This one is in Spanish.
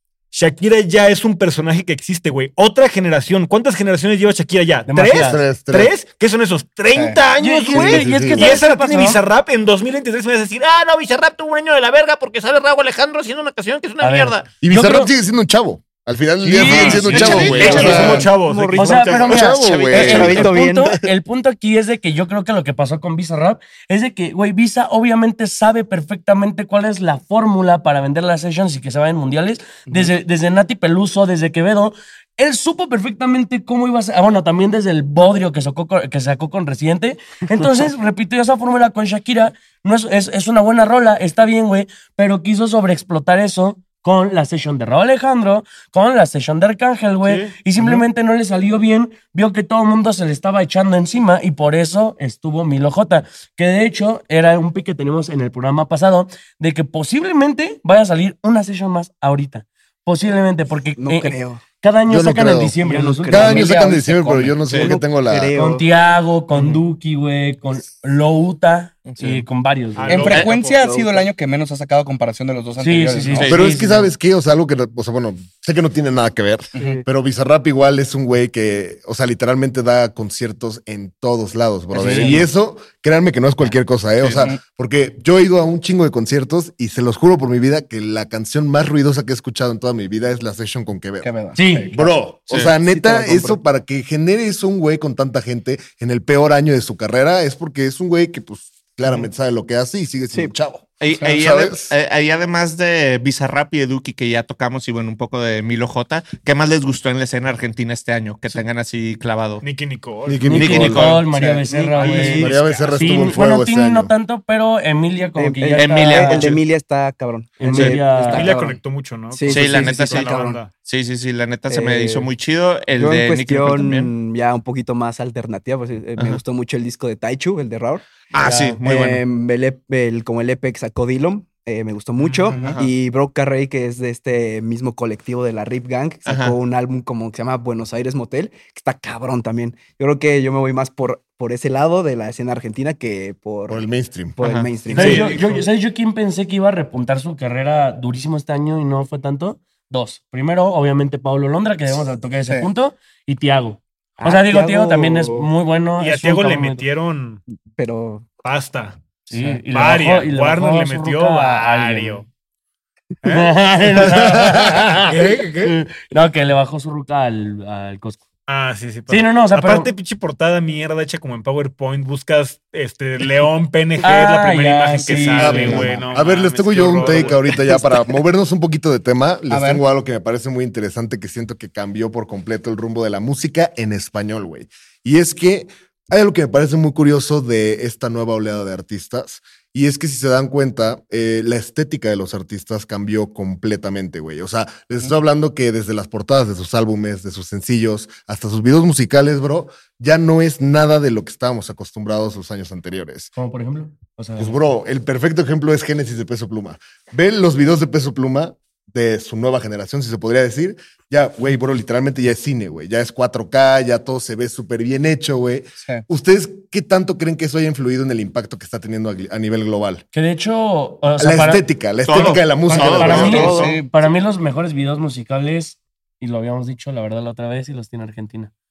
Shakira ya es un personaje que existe, güey. Otra generación. ¿Cuántas generaciones lleva Shakira ya? Demasiadas. ¿Tres? Tres, tres. ¿Tres? ¿Qué son esos? ¿30 años, Y- y- güey? y es que Sí, sí, sí. Y esa la ¿sabes qué tiene pasó? Bizarrap en 2023. Me vas a decir, ah, no, Bizarrap tuvo un año de la verga porque sabe Rago Alejandro haciendo una canción que es una A ver. mierda. Y Yo Bizarrap creo- sigue siendo un chavo. Al final del día Sí, sigue siendo un sí, chavo, échale, güey. échale, o sea, somos chavos. morrito. O sea, pero mira, Chavo, el- güey. el, el Chavito bien. punto, el punto aquí es de que yo creo que lo que pasó con Visa Rap es de que, güey, Visa obviamente sabe perfectamente cuál es la fórmula para vender las sessions y que se vayan mundiales. Desde, desde Nati Peluso, desde Quevedo, él supo perfectamente cómo iba a ser. Ah, bueno, también desde el bodrio que sacó con, que sacó con Residente. Entonces, repito, esa fórmula con Shakira no es, es, es una buena rola, está bien, güey, pero quiso sobreexplotar eso con la sesión de Raúl Alejandro, con la sesión de Arcángel, güey, Sí. y simplemente no le salió bien, vio que todo el mundo se le estaba echando encima y por eso estuvo Milo J, que de hecho era un pick que tenemos en el programa pasado de que posiblemente vaya a salir una sesión más ahorita. Posiblemente, porque No eh, creo. cada año Yo no sacan en creo. diciembre. Yo no los creo. últimos Cada año mil sacan ya de se diciembre, pero comen. yo no sé por qué Yo tengo la. creo. Con Tiago, con Duki, güey, con Louta Sí. y con varios. güey. Ah, En no, frecuencia ha tampoco. sido el año que menos ha sacado a comparación de los dos Sí, anteriores. sí, sí, ¿no? sí. Pero es sí, que, sí. ¿sabes qué? O sea, algo que, no- o sea, bueno, sé que no tiene nada que ver, pero Bizarrap igual es un güey que, o sea, literalmente da conciertos en todos lados, brother. Sí. Y eso, créanme que no es cualquier cosa, ¿eh? O sea, porque yo he ido a un chingo de conciertos y se los juro por mi vida que la canción más ruidosa que he escuchado en toda mi vida es la session con Quevedo. Quevedo. Sí. Bro, o Sí. sea, la neta, compro. eso para que genere eso un güey con tanta gente en el peor año de su carrera es porque es un güey que, pues, claramente sabe lo que hace y sigue siendo Sí. chavo. Ahí, Pues, sea, ahí ¿sabes? ade- eh, ahí además de Bizarrap y Eduki que ya tocamos y bueno, un poco de Milo J, ¿qué más les gustó en la escena argentina este año? Que tengan así clavado. Nicky Nicole. Nicki Nicky Nicole, Nicole. María Sí. Becerra, Nicky güey. Nicole. María Becerra Tin- estuvo en fuego bueno, este Tin año. no tanto, pero Emilia como Eh, que ya eh, Emilia, está- El de Emilia está cabrón. Emilia- Ese Emilia está Emilia Pues, cabrón. conectó mucho, ¿no? Sí, Sí, la neta sí. con la cabrón. banda. Sí, sí, sí, la neta se me Eh, hizo muy chido. El Yo en de Nicky Nicole también. cuestión ya un poquito más alternativa, pues, eh, me Ajá. gustó mucho el disco de Taichu, el de Raúl. Ah, sí, muy bueno. Em, el ep- el- como el EP que sacó Dillom, eh, me gustó mucho. Ajá. Y Bro Carrey, que es de este mismo colectivo de la Rip Gang, sacó Ajá. un álbum como que se llama Buenos Aires Motel, que está cabrón también. Yo creo que yo me voy más por, por ese lado de la escena argentina que por, Por el mainstream. por el Ajá. mainstream. ¿Sabes, Sí, yo, yo- dijo. ¿sabes yo quién pensé que iba a repuntar su carrera durísimo este año y no fue tanto? Dos. Primero, obviamente, Pablo Londra, que debemos de tocar ese Sí. punto, y Tiago. O Ah, sea, digo, Tiago Thiago. también es muy bueno. Y a es un Tiago le cabrón muy- metieron Pero pasta. Sí, y le Varia. bajó- y le Warner bajó le su metió ¿Eh? ruca a vario. alguien. ¿Qué? ¿Qué? ¿Qué? No, que le bajó su ruca al, al Costco. Ah, sí, sí. Sí, perdón. no, no, o sea, pero- Aparte, pinche portada mierda hecha como en PowerPoint. Buscas este León PNG, es la Ah, primera ya, imagen que sí, Ah, sale, sí, bueno. güey. no a ver, les mames, tengo qué yo un horror, take güey. ahorita ya para movernos un poquito de tema. Les ver. tengo algo que me parece muy interesante que siento que cambió por completo el rumbo de la música en español, güey. Y es que hay algo que me parece muy curioso de esta nueva oleada de artistas. Y es que si se dan cuenta, eh, la estética de los artistas cambió completamente, güey. O sea, les estoy hablando que desde las portadas de sus álbumes, de sus sencillos, hasta sus videos musicales, bro, ya no es nada de lo que estábamos acostumbrados los años anteriores. Como por ejemplo. O sea, Pues, bro, el perfecto ejemplo es Génesis de Peso Pluma. Ve los videos de Peso Pluma de su nueva generación, si se podría decir. Ya, güey, bro, literalmente ya es cine, güey. Ya es 4K, ya todo se ve súper bien hecho, güey. Sí. ¿Ustedes qué tanto creen que eso haya influido en el impacto que está teniendo a, gl- a nivel global? Que de hecho, o sea, la para, estética, la estética Todo. de la música. Todo, de la para mí, canción. todo. sí. para mí los mejores videos musicales, y lo habíamos dicho la verdad la otra vez, y los tiene Argentina.